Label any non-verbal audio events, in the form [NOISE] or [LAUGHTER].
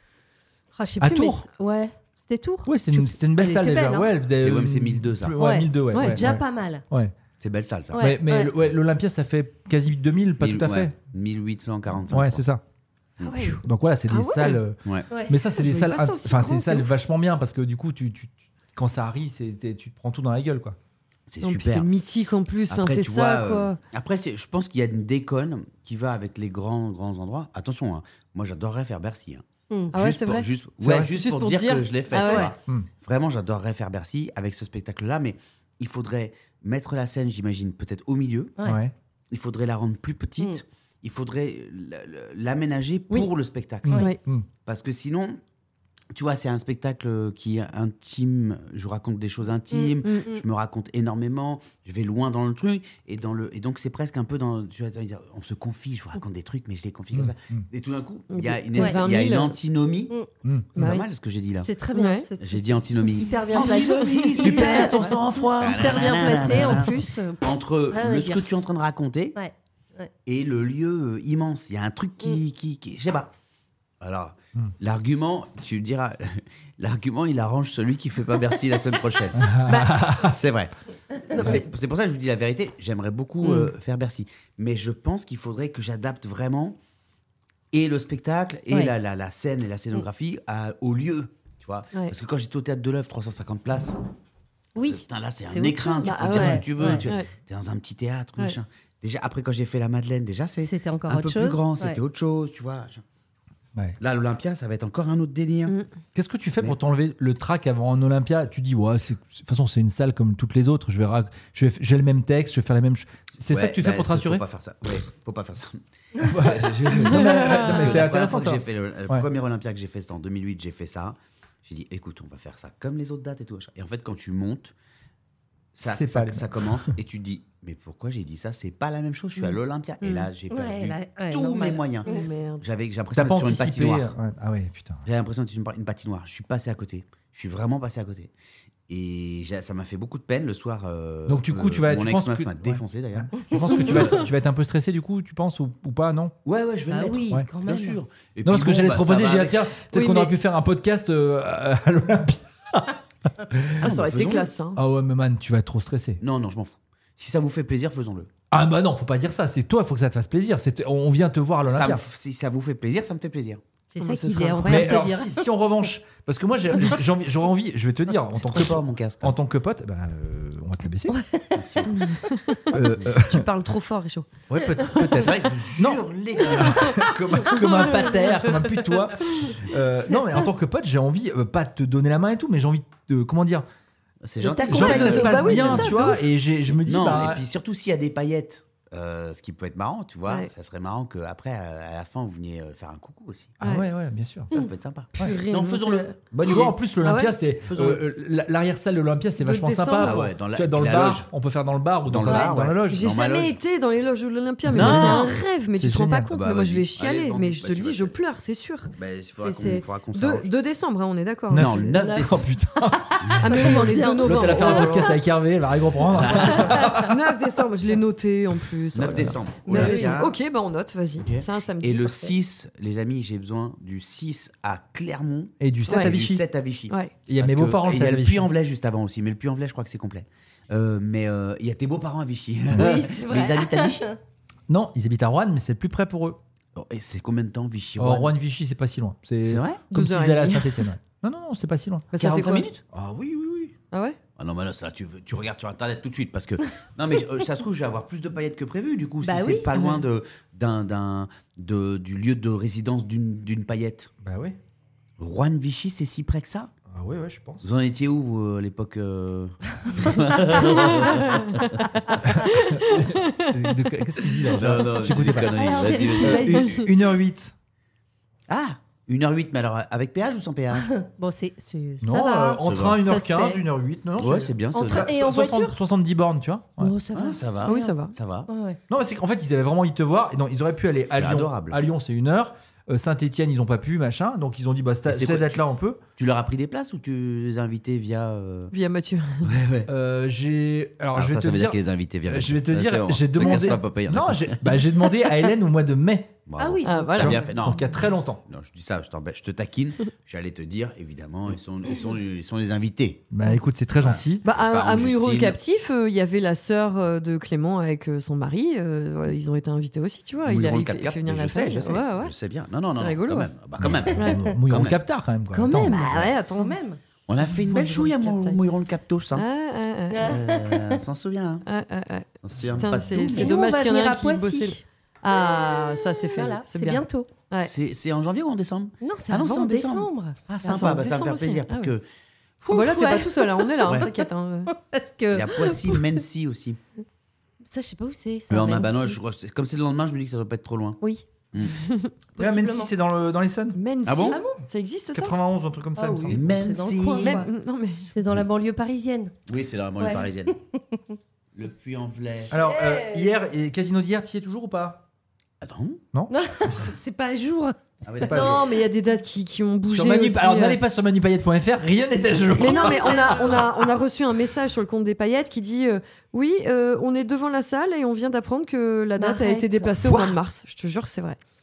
Ah, je sais À plus, mais Tours c'est- Ouais, c'était Tours. Ouais, c'est une, c'était une belle elle était salle déjà. belle, hein. Ouais, elle faisait. C'est- ouais, euh, mais c'est 1002, ça. plus- Ouais, 1002, ouais. Ouais, ouais, déjà ouais. pas mal. Ouais. C'est belle salle, ça. Ouais. Mais, mais ouais. le- ouais, l'Olympia, ça fait quasi 2000, pas Mille- tout à ouais, fait. 1845. Ouais, je c'est ça. Ah ouais. Donc voilà, c'est des Ah ouais. salles. euh, crois. Ouais. Ouais. Mais ça, c'est Je des salles. voyais pas ça int- aussi Enfin, c'est grand, des salles c'est ouf. vachement bien parce que du coup, tu, tu- tu- quand ça arrive, c'est, c'est- tu te prends tout dans la gueule, quoi. C'est Non, puis super. C'est mythique en plus, enfin, Après, c'est tu ça, vois, quoi. euh, après, c'est- je pense qu'il y a une déconne qui va avec les grands, grands endroits. Attention, hein, moi j'adorerais faire Bercy. hein. Ah ouais, Juste c'est pour- vrai. Juste, C'est ouais, vrai. juste pour, dire, que je l'ai fait. Ah tu ouais. vois. Hmm. Vraiment, j'adorerais faire Bercy avec ce spectacle-là, mais il faudrait mettre la scène, j'imagine, peut-être au milieu. Ouais. Il faudrait la rendre plus petite. Hmm. Il faudrait l- l- l'aménager pour le spectacle. Mm. Ouais. Mm. Parce que sinon, tu vois, c'est un spectacle qui est intime. Je vous raconte des Hmm. choses intimes. Mm. Je me raconte énormément, je vais loin dans le truc, et, dans le, et donc c'est presque un peu dans. Tu vas dire, on se confie, je vous raconte des trucs, mais je les confie comme ça. Mm. Et tout d'un coup, il y a une, Ouais. il y a une 20 000. antinomie. Mm. Mm. C'est Bah pas oui. mal ce que j'ai dit là. C'est très bien. Ouais. c'est- J'ai dit antinomie. Hyper bien placé. Antinomie, super, ton sang-froid. Hyper bien placé en plus. Entre Rien à le, ce dire. que tu es en train de raconter Ouais. et le lieu euh, immense, il y a un truc qui. Mm. qui, qui- je sais pas. Alors, Mm. l'argument, tu le diras, [LAUGHS] l'argument, il arrange celui qui fait pas Bercy la semaine prochaine. [LAUGHS] Bah, c'est vrai. C'est c'est pour ça que je vous dis la vérité. J'aimerais beaucoup Mm. euh, faire Bercy. Mais je pense qu'il faudrait que j'adapte vraiment et le spectacle et Ouais. Mm. la, la- la scène et la scénographie à- au lieu. Tu vois Ouais. Parce que quand j'étais au théâtre de l'œuvre, 350 places, euh, Oui. putain, là, c'est C'est un autre écrin. chose. Tu Bah, peux dire ce ouais. que tu veux. Ouais. tu Ouais. es dans un petit théâtre, Ouais. machin. Déjà, après, quand j'ai fait la Madeleine, déjà, c'est C'était encore un autre peu chose. plus grand. Ouais. C'était autre chose, tu vois. Ouais. Là, l'Olympia, ça va être encore un autre délire. Mm. Qu'est-ce que tu fais pour t'enlever le track avant en Olympia Tu dis, ouais, c'est- de toute façon, c'est une salle comme toutes les autres. Je vais, rac- je vais- j'ai le même texte, je vais faire la même. ch- C'est ça Ouais, que tu fais bah, pour te faut- rassurer Faut [LAUGHS] pas faire ça. Ouais, faut pas faire ça. mais c'est la intéressant, première fois que ça. J'ai fait le, le Ouais. premier Olympia que j'ai fait, c'était en 2008. J'ai fait ça. J'ai dit, écoute, on va faire ça comme les autres dates et tout. machin. Et en fait, quand tu montes, ça, C'est ça, pas les ça [LAUGHS] commence et tu te dis, mais pourquoi j'ai dit ça C'est pas la même chose. Je suis à l'Olympia et là, j'ai perdu Mm. Ouais, là, ouais, tous normal. mes moyens. Oh merde. J'avais, j'ai l'impression T'as pas d'être sur une anticipé. patinoire. euh, ouais. Ah ouais, putain. J'avais l'impression d'être une, pa- une patinoire. Je suis passé à côté. Je suis vraiment passé à côté. Et j'ai- ça m'a fait beaucoup de peine le soir. euh, Donc, du coup, tu vas- Mon tu penses ex-meuf que- m'a ouais. défoncé d'ailleurs. Je pense que tu vas, être, tu vas être un peu stressé du coup, tu penses, ou, ou pas, non Ouais, ouais, je vais Ah Bah le mettre. oui, Ouais. quand Bien même. sûr. Et Non, puis parce que bon, j'allais bah, te proposer, ça va j'ai dit, avec- tiens, peut-être Oui, qu'on aurait mais- pu faire un podcast euh, à l'Olympia. Ah, ça aurait été faisons-le. classe. hein. Ah ouais, mais man, tu vas être trop stressé. Non, non, je m'en fous. Si ça vous fait plaisir, faisons-le. Ah bah non, faut pas dire ça. C'est toi, faut que ça te fasse plaisir. C'est- On vient te voir à Ça me l'Olympia. f- Si ça vous fait plaisir, ça me fait plaisir. C'est Non, ça mais ce qu'il sera est. On un va Mais te alors, dire. si, si en revanche, parce que moi j'ai- j'ai envie- j'aurais envie, je vais te dire, en tant que Trop fort, mon casque. en tant que pote, ben, euh, on va te le baisser. Merci. Euh, euh, Tu parles trop fort, Richaud. ouais, peut- [LAUGHS] C'est [LAUGHS] peut-être. vrai que je Non. jure, les comme, comme un pater, comme un putois. Euh, non, mais en tant que pote, j'ai envie, euh, pas de te donner la main et tout, mais j'ai envie de. Comment dire C'est Et gentil. t'as J'ai envie que ça Ouais, se bah passe oui, bien, c'est ça, tu de vois. ouf. Et j'ai- je me dis, non, bah. et puis surtout s'il y a des paillettes, euh, ce qui peut être marrant, tu vois, Ouais. ça serait marrant qu'après, à, à la fin, vous veniez euh, faire un coucou aussi. Ah ouais, ouais, bien sûr. Ça, Mmh. ça peut être sympa. Purée, Non, mon faisons-le. Bah, Dieu. Bonne Tu idée. vois, en plus, l'Olympia, c'est. Faisons-le. euh, l- L'arrière-salle de l'Olympia, c'est De vachement descendre. sympa. Ah ouais, dans la- tu vois, dans le la bar, loge. on peut faire dans le bar ou Dans dans, le la- bar, dans la ouais. loge. J'ai Dans ma jamais loge. été dans les loges de l'Olympia, mais Non. c'est un rêve, mais C'est tu te rends pas génial. compte. Bah, mais moi, je vas-y. vais chialer, Allez, mais vendredi, je te bah, le tu dis, vas- je pleure, c'est sûr. Bah, il C'est- c'est faudra qu'on 2, s'arrange. décembre, hein, on est d'accord. Neuf. Non, le 9 Oh décembre. putain, Ah, mais oui, on est 2 novembre. l'autre, elle a fait un Oh là podcast là. avec Hervé, elle va rien comprendre. 9 décembre, je l'ai noté en 9 plus. Oh là là. décembre. 9 Olympia. décembre. Ok, bah on note, vas-y. C'est un samedi. Et le parfait. 6, les amis, j'ai besoin du 6 à Clermont. Et du 7 Ouais. à et du Vichy. 7 à Vichy. Ouais. Il y a Parce mes que- beaux-parents, et le Il y 7 a à le Vichy. Puy-en-Velay juste avant aussi, mais le Puy-en-Velay, je crois que c'est complet. Euh, mais euh, il y a tes beaux-parents à Vichy. [LAUGHS] Oui, c'est vrai. Mais ils habitent à Vichy. Non, ils habitent à Rouen, mais c'est plus près pour eux. Oh, et c'est combien de temps Vichy Oh, Rouen-Vichy, c'est pas si loin. C'est vrai Comme Deux s'ils heures et allaient à demie. Saint-Etienne. Non, non, non, c'est pas si loin. Bah, ça fait quoi minutes Ah oui, oui, oui. Ah ouais Ah non, mais là, ça, tu, veux- tu regardes sur Internet tout de [LAUGHS] suite parce que. Non, mais euh, ça se trouve, je vais avoir plus de paillettes que prévu, du coup, Bah si oui. c'est pas loin de, d'un, d'un- de- du lieu de résidence d'une, d'une paillette. Bah oui. Juan Vichy, c'est si près que ça Ah ouais, ouais, je pense. Vous en étiez où, vous, à l'époque [LAUGHS] euh, Qu'est-ce qu'il dit là Non, non, J'écoutais j'ai pas. des conneries. Alors, Vas-y, vérifie, vas-y. vas-y. 1h08. Ah 1h08, mais alors avec péage ou sans péage [LAUGHS] Bon, c'est. c'est- Ça Non, va. euh, en Ça train, va. 1h15, Ça se fait. 1h08. Non, non, Ouais, c'est bien. Ça, En train- Et en so- soixante- voiture 70 bornes, tu vois. Ouais. Oh, ça va. Ah, ça va. Ah oui, ça va. Ça va. Ouais, ouais. Non, mais c'est qu'en fait, ils avaient vraiment envie de te voir. Et non, ils auraient pu aller à C'est Lyon. adorable. À Lyon, c'est 1h. Saint-Etienne, ils ont pas pu, machin. Donc, ils ont dit, bah, Et c'est c'est quoi, d'être là, on peut. Tu leur as pris des places ou tu les as invités via. euh, Via Mathieu. Euh, j'ai. Alors, Alors je vais ça, te ça veut dire dire. qu'ils les invités via. euh, Je vais te Ah, c'est dire, bon. j'ai Te casse demandé. pas, papa, il y en a Non, pas. j'ai bah, j'ai demandé à Hélène au mois de mai. Bravo. Ah oui. Ah T'as voilà. bien fait. Non. Donc, il y a très longtemps. Non, je dis ça, je, t'embête, je te [LAUGHS] taquine. J'allais te dire, évidemment, ils sont, ils sont, ils sont les invités. Bah, écoute, c'est très gentil. Bah, à, Parents à de Mouilleron Justine. captif, euh, il y avait la sœur euh, de Clément avec euh, son mari. euh, voilà, ils ont été invités aussi, tu vois. il, a, Mouilleron il le fait, il Cap-Cap, fait venir mais la je sais, famille. je sais. Ouais, ouais. Je sais bien. Non, non, C'est non. rigolo. Quand même. Ah bah, quand [LAUGHS] même. Mouillon Quand le même. captard, quand même. quoi. Quand Attends. même, bah, ah ouais, attends. Quand même. On a fait une belle chouille à Mouilleron le Cap-Tac. Mouilleron le Captos. Hein. Ah, ah, ah, Ah. Euh, on s'en souvient. Hein. ah, ah, ah. On s'en souvient Putain, pas de c'est- tout, c'est mais- Et nous, dommage on va qu'il y en a venir un à qui Poissy. bossait le- Ah, ça c'est fait. Voilà, c'est c'est bien. bientôt. Ouais. C'est c'est en janvier ou en décembre Non, c'est Ah non, avant c'est en décembre. Ah, c'est sympa, en bah, ça va me décembre faire aussi. plaisir Ah parce ouais. que Ah bah là, t'es Ouais. pas tout seul, hein, on est là, hein, Ouais. t'inquiète. hein. Parce il que y [LAUGHS] a Poissy, Mency aussi. ça, je sais pas où c'est. ça, Mais en Nancy. Mabanon, je crois que c'est- comme c'est le lendemain, je me dis que ça doit pas être trop loin. Oui. Hmm. Ouais, même si Possiblement. c'est dans, le, dans les Suns. Mency. Ah bon Ça existe ça 91, un truc comme ça, Ah il me semble. oui. C'est Mency. dans le coin. Même- Non mais. C'est dans la banlieue parisienne. Oui, c'est dans la banlieue Ouais. [LAUGHS] parisienne. Le Puy-en-Velay. Alors, euh, hier, et Casino d'hier, tu y es toujours ou pas Ah non C'est pas à jour. Ah oui, C'est d'accord. pas- Non, mais il y a des dates qui, qui ont bougé. Sur Manu- aussi, Alors, euh. n'allez pas sur manupayette.fr, rien n'est à jour. Mais non, mais on a, Ah, on, a, on a reçu un message sur le compte des paillettes qui dit euh, Oui, euh, on est devant la salle et on vient d'apprendre que la date a Arrête. été déplacée au Quoi mois de mars. Je te jure, c'est vrai.